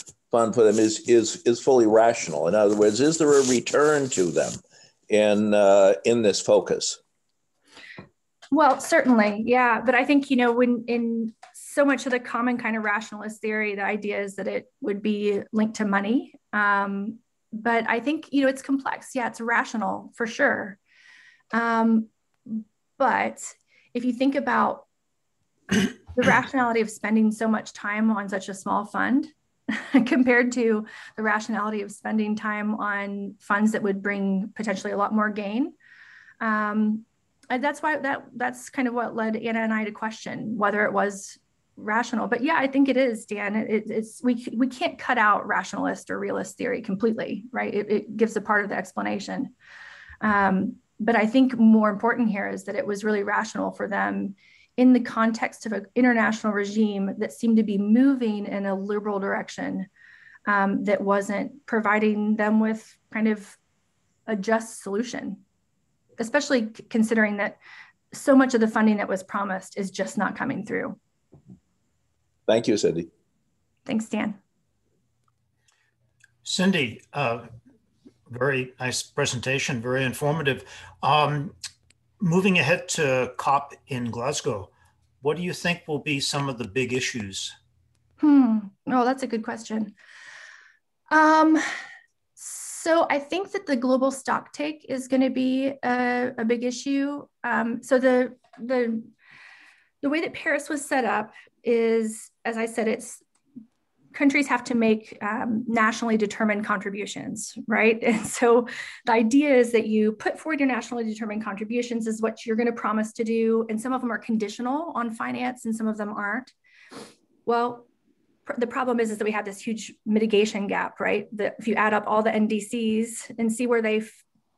fund for them, is is is fully rational. In other words, is there a return to them in uh, in this focus? Well, certainly, yeah. But I think you know when in so much of the common kind of rationalist theory, the idea is that it would be linked to money. Um, but I think, you know, it's complex. Yeah, it's rational for sure. Um, but if you think about the rationality of spending so much time on such a small fund compared to the rationality of spending time on funds that would bring potentially a lot more gain, um, that's why that that's kind of what led Anna and I to question whether it was rational but yeah i think it is dan. It, it's we we can't cut out rationalist or realist theory completely right? It, it gives a part of the explanation. Um, but i think more important here is that it was really rational for them in the context of an international regime that seemed to be moving in a liberal direction um, that wasn't providing them with kind of a just solution especially considering that so much of the funding that was promised is just not coming through Thank you, Cindy. Thanks, Dan. Cindy, uh, very nice presentation, very informative. Um, moving ahead to COP in Glasgow, what do you think will be some of the big issues? Hmm. Oh, that's a good question. Um, so I think that the global stock take is going to be a, a, big issue. Um, so the the the way that Paris was set up is, as I said, it's countries have to make um, nationally determined contributions, right? And so the idea is that you put forward your nationally determined contributions is what you're going to promise to do. And some of them are conditional on finance and some of them aren't. Well, pr- the problem is, is that we have this huge mitigation gap, right? That if you add up all the NDCs and see where they